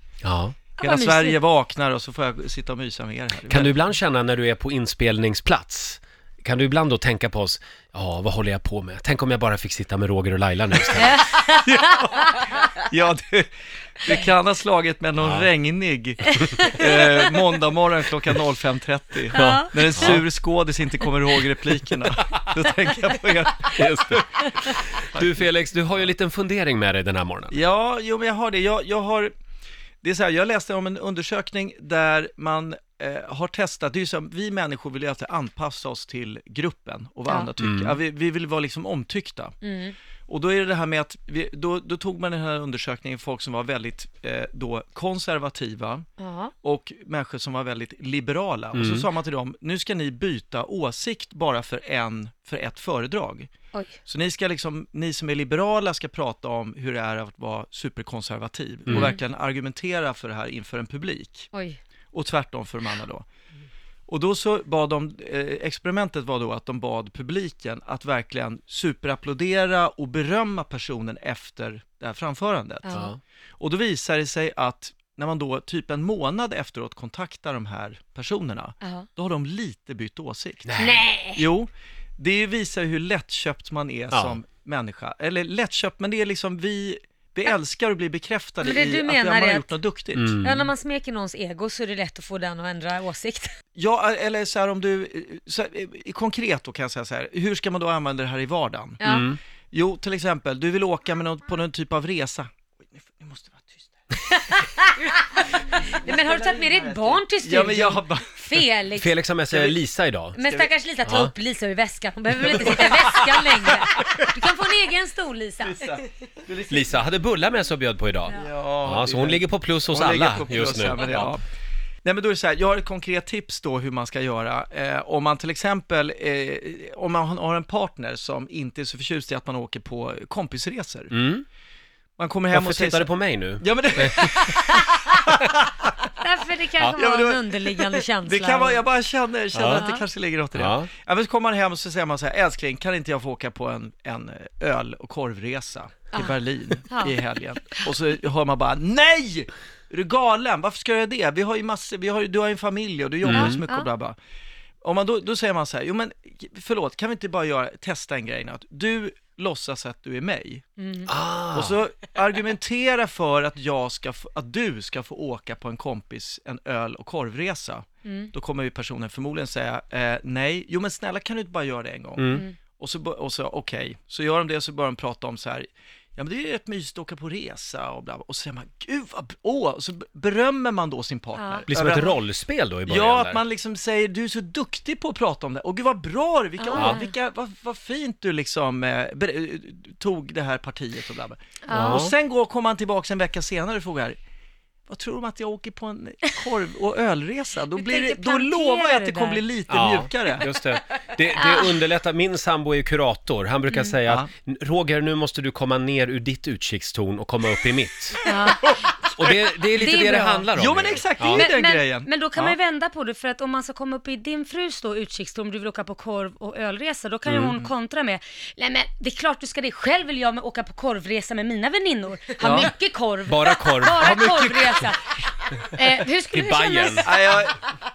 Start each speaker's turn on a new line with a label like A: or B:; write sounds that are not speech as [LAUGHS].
A: Ja.
B: vad
C: hela
B: mysigt.
C: Sverige vaknar och så får jag sitta och mysa med er här.
A: Kan du ibland känna när du är på inspelningsplats, kan du ibland då tänka på oss, ja vad håller jag på med? Tänk om jag bara fick sitta med Roger och Laila nu
B: [LAUGHS]
A: istället.
C: [LAUGHS] Ja, det, det kan ha slagit med någon regnig
A: [LAUGHS]
C: eh, måndag morgon klockan 05.30.
A: Ja.
C: När en sur skådis inte kommer ihåg replikerna. Då tänker jag på er.
A: Just det. Du Felix, du har ju en liten fundering med dig den här morgonen.
C: Ja, jo men jag har det. Jag, jag har, det är så här, jag läste om en undersökning där man eh, har testat, det är ju så här, vi människor vill ju alltid anpassa oss till gruppen och vad
B: Ja.
C: andra tycker. Ja, vi, vi vill vara liksom omtyckta.
B: Mm.
C: Och då är det det här med att, vi, då, då tog man den här undersökningen folk som var väldigt eh, då konservativa
B: Ja.
C: och människor som var väldigt liberala. Och så sa man till dem, nu ska ni byta åsikt bara för en, för ett föredrag.
B: Oj.
C: Så ni, ska liksom, ni som är liberala ska prata om hur det är att vara superkonservativ och verkligen argumentera för det här inför en publik
B: Oj.
C: och tvärtom för de andra då. Och då så bad de, eh, experimentet var då att de bad publiken att verkligen superapplådera och berömma personen efter det här framförandet.
B: Ja.
A: Ja.
C: Och då visar det sig att när man då typ en månad efteråt kontaktar de här personerna,
A: Mm.
B: Ja.
C: då har de lite bytt åsikt.
B: Nej.
C: Jo, det visar ju hur lättköpt man är
A: Ja.
C: som människa. Eller lättköpt, men det är liksom vi, vi älskar att bli bekräftade
B: Men det du
C: i
B: menar
C: att man
B: är
C: har
B: att-
C: gjort något duktigt.
A: Mm.
B: Ja, när man smeker någons ego så är det lätt att få den att ändra åsikt.
C: Ja, eller så här om du, eh, så här, eh, konkret då kan jag säga så här, hur ska man då använda det här i vardagen?
B: Ja.
C: Jo, till exempel, du vill åka med någon, på någon typ av resa. Oj, nu, nu måste det vara tyst. här.
B: Men har du tagit med dig ett barn till studion?
C: Ja, men jag har bara...
B: Felix.
A: Felix har med sig Lisa idag.
B: Men
C: Ska vi-
B: stackars Lisa, ta
A: Ja.
B: upp Lisa ur väskan. Hon behöver väl inte sitta i väskan längre. Du kan få en egen stol Lisa.
C: Lisa, du liksom-
A: Lisa hade bullar med sig och bjöd på idag.
C: Ja,
A: Ja, så hon
C: det-
A: ligger på plus hos
C: Hon ligger
A: alla
C: på plus
A: just nu.
C: här med det, ja. Nej men då är det så här, jag har ett konkret tips då hur man ska göra. Eh, om man till exempel, eh, om man har en partner som inte är så förtjust i att man åker på kompisresor.
A: Mm.
C: Man kommer hem
A: Varför
C: och säger
A: tittar du
C: så-
A: på mig nu?
C: Ja
A: [LAUGHS]
C: men det,
B: Därför det kanske
C: Ja, men
B: var
C: det
B: en
C: var-
B: underliggande känsla.
C: det kan vara, jag bara känner, känner
A: Ja.
C: att det kanske ligger något i det.
A: Ja.
C: Ja. men så kommer man hem och så säger man så här, älskling kan inte jag få åka på en, en eh, öl och korvresa till
A: Ah. [LAUGHS]
C: Berlin
B: Ja.
C: i helgen? Och så hör man bara, nej! Är du galen? Varför ska jag göra det? Vi har ju massor, vi har, ju- du har ju en familj och du jobbar
A: Mm.
C: ju så mycket och bla bla. Om man då, då säger man så här, jo men förlåt, kan vi inte bara göra, testa en grej nu? Att du låtsas att du är mig
A: Ah.
C: och så argumentera för att, jag ska f- att du ska få åka på en kompis, en öl och korvresa.
A: Mm.
C: Då kommer ju personen förmodligen säga eh, nej, jo men snälla kan du inte bara göra det en gång? Mm. Och så, bo- och så okej, så gör de det så börjar de prata om så här, ja men det är ju rätt mysigt att åka på resa och bla bla. Och så säger man, gud vad, b- åh, och så b- berömmer man då sin partner.
B: Ja.
A: Blir som
C: Över
A: ett
C: att-
A: rollspel då i början
C: Ja,
A: där.
C: att man liksom säger du är så duktig på att prata om det. Och gud vad bra du, vilka,
B: Ja.
C: åh, vilka, vad, vad fint du liksom eh, ber, eh, tog det här partiet och bla bla.
B: Ja.
C: Och sen går, kommer han tillbaka en vecka senare och frågar vad tror du om att jag åker på en korv och ölresa? Då,
B: Du
C: blir det,
B: tänkte
C: då
B: plantera
C: lovar jag att
B: det
C: det kommer
B: där.
C: bli lite
A: Ja,
C: mjukare.
A: Just det. Det,
B: Ah.
A: det underlättar. Min sambo är ju kurator. Han brukar
B: Mm.
A: säga att Roger, nu måste du komma ner ur ditt utkikstorn och komma upp i mitt. Och det, det är lite
B: Det
A: det
B: är
A: det,
B: bra.
A: handlar om.
C: Jo men
A: ju.
C: exakt, det är
A: Ja.
C: ju den
B: men,
C: grejen.
B: men då
C: Ja.
B: kan man ju vända på det för att om man ska komma upp i din frus då utkikstorn, du vill åka på korv och ölresa, då kan
C: Mm.
B: ju hon kontra med, nej men det är klart du ska det, själv vill jag med åka på korvresa med mina väninnor,
C: Ja.
B: ha mycket korv,
A: Bara korv.
B: bara
A: Ha mycket
B: korvresa. eh, hur
A: I
B: skulle det
A: Bayern.
B: [LAUGHS] kännas?
C: Nej, jag,